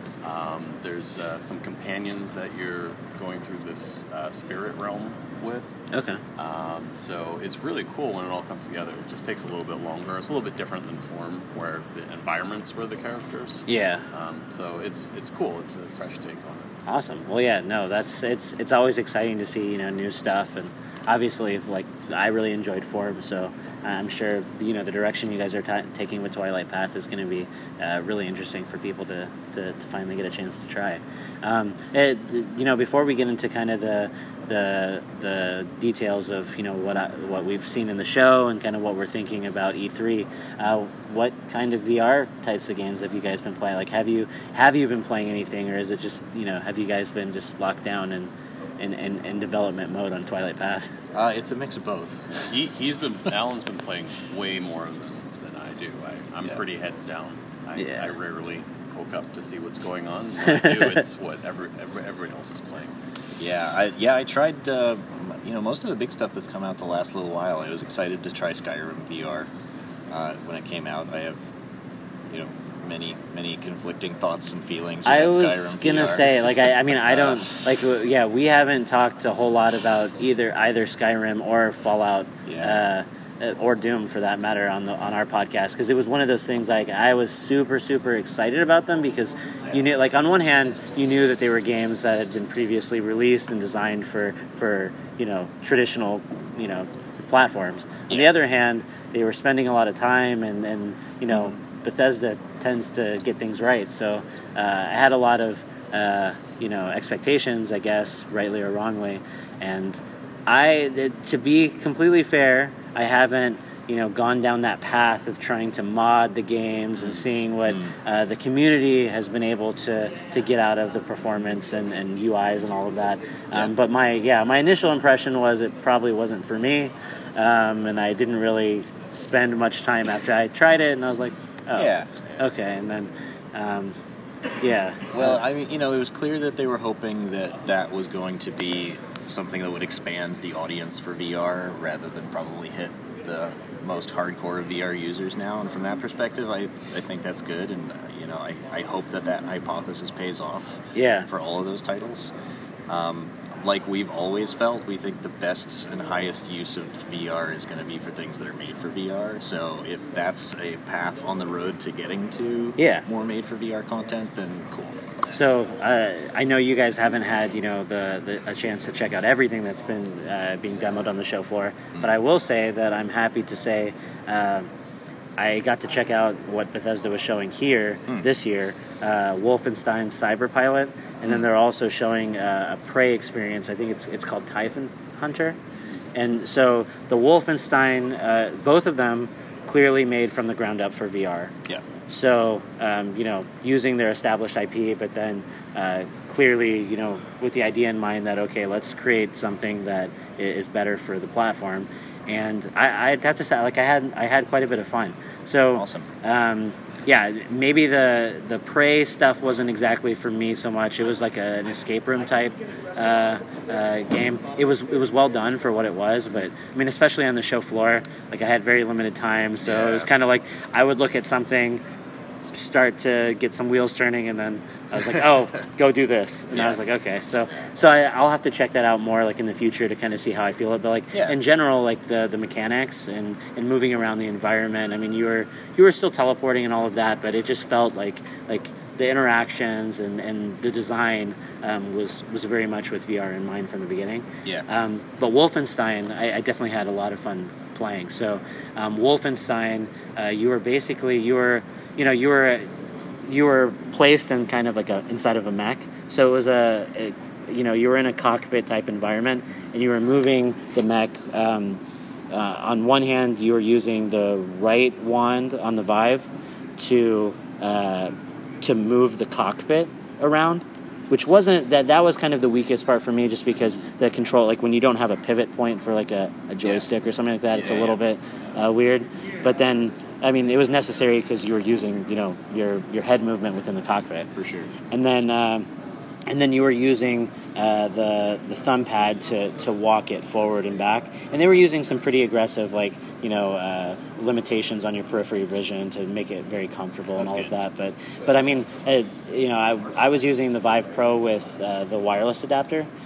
Um, there's uh, some companions that you're going through this uh, spirit realm with. Okay. Um, so it's really cool when it all comes together. It just takes a little bit longer. It's a little bit different than form, where the environments were the characters. Yeah. Um, so it's it's cool. It's a fresh take on it. Awesome. Well, yeah. No, that's it's it's always exciting to see you know new stuff, and obviously, if, like I really enjoyed Form, so I'm sure you know the direction you guys are ta taking with Twilight Path is going to be uh, really interesting for people to, to, to finally get a chance to try. Um, it, you know, before we get into kind of the the the details of you know what I, what we've seen in the show and kind of what we're thinking about E3. Uh, what kind of VR types of games have you guys been playing? Like, have you have you been playing anything, or is it just you know have you guys been just locked down in in, in, in development mode on Twilight Path? Uh, it's a mix of both. He he's been Alan's been playing way more than, than I do. I, I'm Yeah. pretty heads down. I, Yeah. I rarely poke up to see what's going on. When I do, it's what every, every, everyone else is playing. Yeah, I, yeah, I tried. Uh, you know, most of the big stuff that's come out the last little while. I was excited to try Skyrim VR uh, when it came out. I have, you know, many many conflicting thoughts and feelings. I was Skyrim gonna VR. say, like, I, I mean, I Uh, don't like, yeah, we haven't talked a whole lot about either either Skyrim or Fallout, Yeah. uh, or Doom for that matter on the on our podcast because it was one of those things. Like, I was super super excited about them because you knew, like, on one hand, you knew that they were games that had been previously released and designed for for you know traditional you know platforms. On the other hand, they were spending a lot of time and and you know. Bethesda tends to get things right. So uh, I had a lot of uh, you know expectations, I guess, rightly or wrongly, and I to be completely fair, I haven't you know gone down that path of trying to mod the games and seeing what uh, the community has been able to to get out of the performance and, and UIs and all of that. Um, but my yeah my initial impression was it probably wasn't for me, um, and I didn't really spend much time after I tried it, and I was like, oh, Yeah. okay, and then. Um, yeah. Well, I mean, you know, it was clear that they were hoping that that was going to be something that would expand the audience for VR rather than probably hit the most hardcore VR users now. And from that perspective, I, I think that's good. And, uh, you know, I, I hope that that hypothesis pays off Yeah. for all of those titles. Um, like we've always felt, we think the best and highest use of VR is going to be for things that are made for VR. So if that's a path on the road to getting to Yeah. more made for VR content, then cool. So uh, I know you guys haven't had you know the, the a chance to check out everything that's been uh, being demoed on the show floor, but I will say that I'm happy to say um, I got to check out what Bethesda was showing here this year, uh, Wolfenstein Cyberpilot, and then they're also showing uh, a Prey experience. I think it's it's called Typhon Hunter, and so the Wolfenstein, uh, both of them clearly made from the ground up for VR. Yeah. So, um, you know, using their established IP, but then uh, clearly, you know, with the idea in mind that, okay, let's create something that is better for the platform. And I, I'd have to say, like, I had, I had quite a bit of fun. So, Awesome. um, yeah, maybe the the prey stuff wasn't exactly for me so much. It was like a, an escape room type uh, uh, game. It was it was well done for what it was, but I mean, especially on the show floor, like I had very limited time, so it was kind of like I would look at something, start to get some wheels turning, and then I was like, oh, go do this, and I was like, okay, so so I, I'll have to check that out more, like in the future, to kind of see how I feel about it. But like Yeah. in general, like the the mechanics and and moving around the environment. I mean, you were you were still teleporting and all of that, but it just felt like like the interactions and, and the design um, was was very much with VR in mind from the beginning. Yeah. Um, but Wolfenstein, I, I definitely had a lot of fun playing. So um, Wolfenstein, uh, you were basically you were you know you were you were placed in kind of like a inside of a mech. So it was a, a you know you were in a cockpit type environment and you were moving the mech. Um, uh, on one hand, you were using the right wand on the Vive to uh, to move the cockpit around, which wasn't that that was kind of the weakest part for me, just because the control, like when you don't have a pivot point for like a, a joystick or something like that, it's a little yeah. bit uh, weird. But then, I mean, it was necessary because you were using you know your your head movement within the cockpit For sure. and then um, and then you were using uh, the the thumb pad to, to walk it forward and back, and they were using some pretty aggressive like you know uh, limitations on your periphery vision to make it very comfortable and all good. of that. But but I mean, uh, you know, I, I was using the Vive Pro with uh, the wireless adapter.